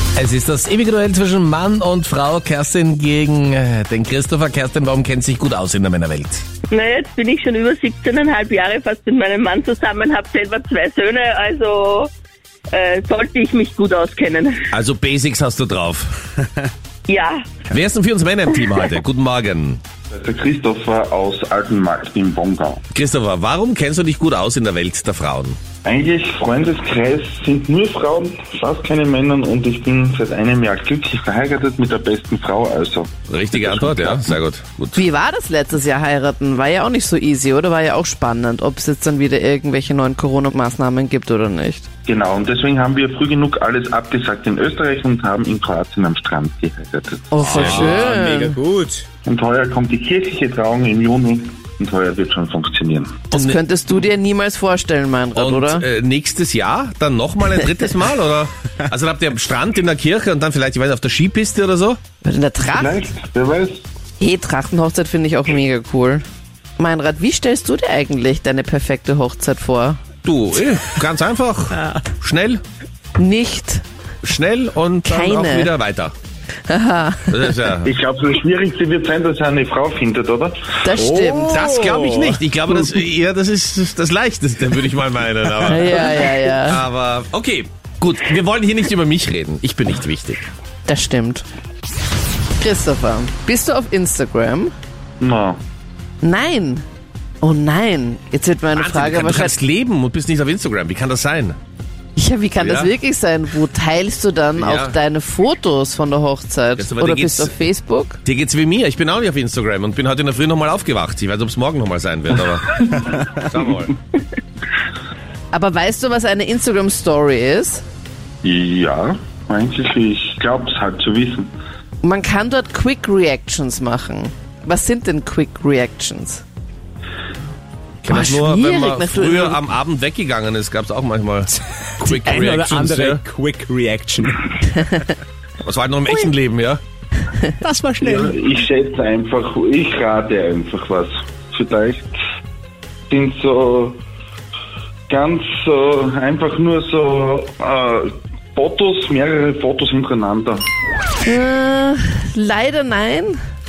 Es ist das ewige Duell zwischen Mann und Frau. Kerstin gegen äh, den Christopher. Kerstin, warum kennt sich gut aus in der Männerwelt? Na, jetzt bin ich schon über 17,5 Jahre fast mit meinem Mann zusammen, habe selber zwei Söhne, also äh, sollte ich mich gut auskennen. Also Basics hast du drauf. Ja, Wer ist denn für uns Männer im Team heute? Guten Morgen. Der Christopher aus Altenmarkt im Bongau. Christopher, warum kennst du dich gut aus in der Welt der Frauen? Eigentlich Freundeskreis sind nur Frauen, fast keine Männer und ich bin seit einem Jahr glücklich verheiratet mit der besten Frau also. Richtige Antwort, ja? Sehr gut. gut. Wie war das letztes Jahr heiraten? War ja auch nicht so easy, oder? War ja auch spannend, ob es jetzt dann wieder irgendwelche neuen Corona-Maßnahmen gibt oder nicht. Genau, und deswegen haben wir früh genug alles abgesagt in Österreich und haben in Kroatien am Strand geheiratet. Oh, voll schön. gut. Und heuer kommt die kirchliche Trauung im Juni und heuer wird schon funktionieren. Das könntest du dir niemals vorstellen, Meinrad, Und oder? Äh, nächstes Jahr dann nochmal ein drittes Mal, oder? Also dann habt ihr am Strand in der Kirche und dann vielleicht, ich weiß, auf der Skipiste oder so? Mit einer Tracht? Vielleicht, wer weiß. Hey, Trachtenhochzeit finde ich auch mega cool. Meinrad, wie stellst du dir eigentlich deine perfekte Hochzeit vor? Du, eh, ganz einfach. Schnell, Nicht. schnell und dann Keine. auch wieder weiter. Aha. Das, ist ja, Ich glaube, das Schwierigste wird sein, dass er eine Frau findet, oder? Das Oh. stimmt. das glaube ich nicht. Ich glaube, das, ja, das ist das Leichteste, würde ich mal meinen. Aber, Ja, ja, ja. aber okay, gut. Wir wollen hier nicht über mich reden. Ich bin nicht wichtig. Das stimmt. Christopher, bist du auf Instagram? Na, Nein. Oh nein. Jetzt wird meine Wahnsinn, du, Frage kann, du kannst wahrscheinlich. leben und bist nicht auf Instagram. Wie kann das sein? Ja, wie kann das Ja. wirklich sein? Wo teilst du dann Ja. auch deine Fotos von der Hochzeit? Jetzt aber, Oder die bist du auf gibt's- Facebook? Dir geht's wie mir. Ich bin auch nicht auf Instagram und bin heute in der Früh nochmal aufgewacht. Ich weiß, ob es morgen nochmal sein wird, aber schau mal. Aber weißt du, was eine Instagram-Story ist? ja, eigentlich, ich glaube es halt zu wissen. Man kann dort Quick Reactions machen. Was sind denn Quick Reactions? Ich kenn das nur, Boah, wenn schwierig, man nach- früher am Abend weggegangen ist, gab's auch manchmal Quick Eine oder Reactions. andere Ja. Quick Reaction. Das war halt noch im echten Leben, ja? Das war Ja, schnell. Ich schätze einfach, ich rate einfach was. Vielleicht sind so ganz so einfach nur so äh, Fotos, mehrere Fotos hintereinander. Äh, leider nein.